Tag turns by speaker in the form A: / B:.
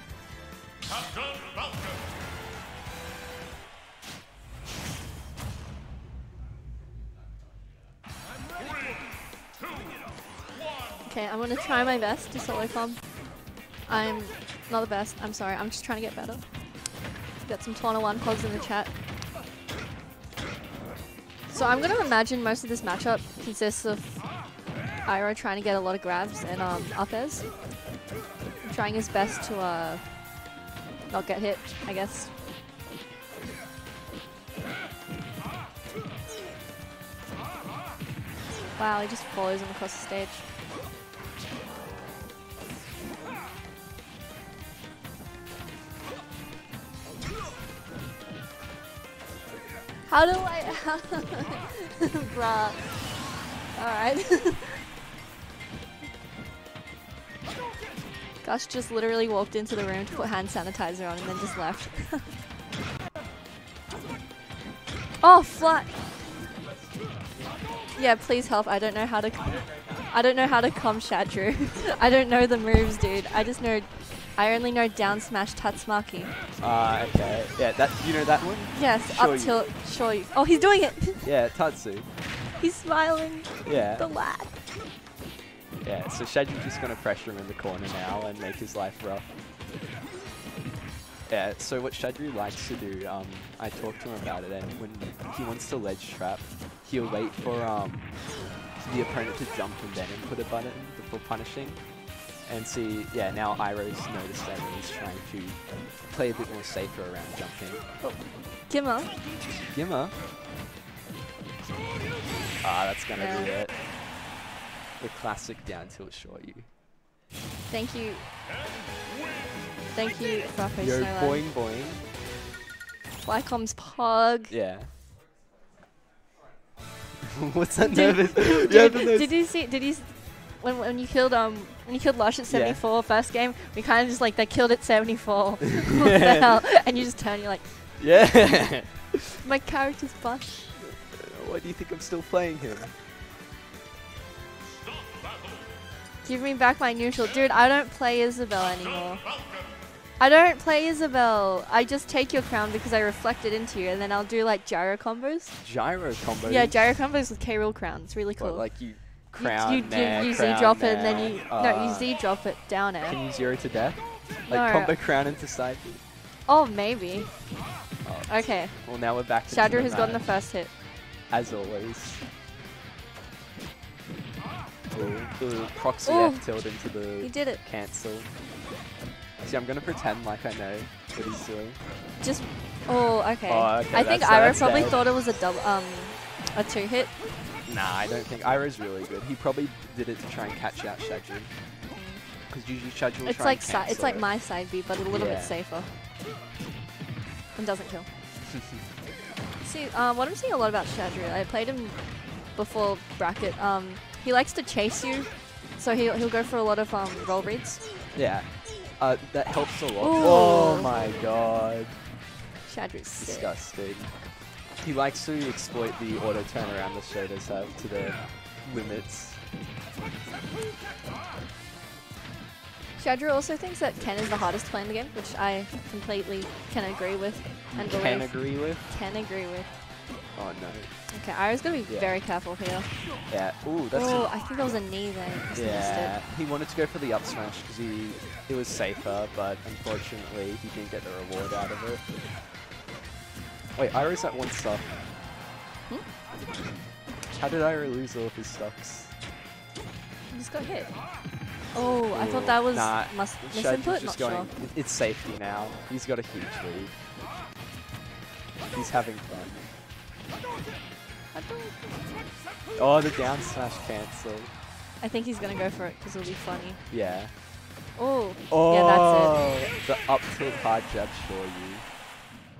A: Captain Falcon.
B: Okay, I'm gonna try my best to solo comp. I'm not the best. I'm sorry. I'm just trying to get better. Got some Tawna 1 pods in the chat. So I'm gonna imagine most of this matchup consists of Iroh trying to get a lot of grabs and um, up airs. Trying his best to uh, not get hit, I guess. Wow, he just follows him across the stage. How do I... Bruh. Alright. Gosh just literally walked into the room to put hand sanitizer on and then just left. oh, flat. Yeah, please help. I don't know how to... I don't know how to come Shadrew. I don't know the moves, dude. I just know... I only know down smash Tatsumaki.
C: Ah, okay. Yeah, that you know that one?
B: Yes,
C: Sure
B: up tilt, sure you. Oh, he's doing it!
C: Yeah, Tatsu.
B: he's smiling.
C: Yeah.
B: The lad.
C: Yeah, so Shadrew's just gonna pressure him in the corner now and make his life rough. Yeah, so what Shadrew likes to do, um, I talked to him about it, and when he wants to ledge trap, he'll wait for um, the opponent to jump and then input a button before punishing. And see, yeah, now Iroh's noticed that and he's trying to play a bit more safer around jumping. Oh.
B: Gimma.
C: Gimma. Ah, that's gonna be
B: Yeah.
C: it. The classic down tilt You.
B: Thank you. Thank you, Frappo
C: Yo,
B: Snowland.
C: boing boing.
B: Flycom's Pog.
C: Yeah. What's that
B: Did,
C: nervous?
B: did,
C: Yeah, the
B: did you see? Did you? When, when you killed um when you killed Lush at
C: Yeah.
B: 74 first game, we kind of just like they killed at 74. what the
C: Yeah.
B: hell? And you just turn, you're like,
C: Yeah.
B: my character's bush.
C: Why do you think I'm still playing him?
B: Give me back my neutral, dude. I don't play Isabelle anymore. I don't play Isabelle. I just take your crown because I reflect it into you, and then I'll do like gyro combos.
C: Gyro combos.
B: Yeah, gyro combos with K Rool crown. It's really cool.
C: What, like you
B: You-
C: crown
B: you, you,
C: there,
B: you,
C: crown
B: Z drop it, and then you no, you.
C: Uh,
B: Z drop it down air.
C: Can you zero to death? Like
B: No.
C: combo crown into side B?
B: Oh, maybe.
C: Oh,
B: Okay.
C: Well, now we're back to
B: Shadrew has gotten the first hit.
C: As always. Oh, the proxy
B: Ooh.
C: F tilt into
B: He
C: the
B: did it.
C: cancel. See, I'm gonna pretend like I know what he's doing.
B: Just. Oh, okay.
C: Oh, okay,
B: I think
C: that's
B: probably
C: dead.
B: thought it was a double, um, a two hit.
C: Nah, I don't think Iroh's really good. He probably did it to try and catch out Shadrew. Because usually Shadrew will
B: It's
C: try
B: like
C: and cancel
B: it's like my side B, but a little
C: Yeah.
B: bit safer. And doesn't kill. See, uh, what I'm seeing a lot about Shadrew, I played him before bracket. Um, he likes to chase you, so he'll he'll go for a lot of um roll reads.
C: Yeah. Uh, that helps a lot.
B: Ooh.
C: Oh my god.
B: Shadrew's sick.
C: Disgusting. He likes to exploit the auto turnaround the shotos have to their limits.
B: Shadrew also thinks that Ken is the hardest to play in the game, which I completely can agree with and believe.
C: Can agree with.
B: Can agree with.
C: Oh no.
B: Okay, Iroh's gonna be
C: Yeah.
B: very careful here.
C: Yeah. Ooh, that's.
B: oh, I think that was a knee there.
C: Yeah. He wanted to go for the up smash because he it was safer, but unfortunately he didn't get the reward out of it. Wait, Iroh's at one stock.
B: Hmm?
C: How did Ira lose all of his stocks?
B: He just got hit. Oh, I thought that was
C: nah,
B: mus-
C: Shadrew's
B: misinput.
C: just
B: Not
C: going.
B: sure.
C: It's safety now. He's got a huge lead. He's having fun. Oh, the down smash cancel.
B: I think he's gonna go for it because it'll be funny.
C: Yeah.
B: Oh,
C: Oh,
B: yeah, that's it.
C: the up tilt hard jab for you.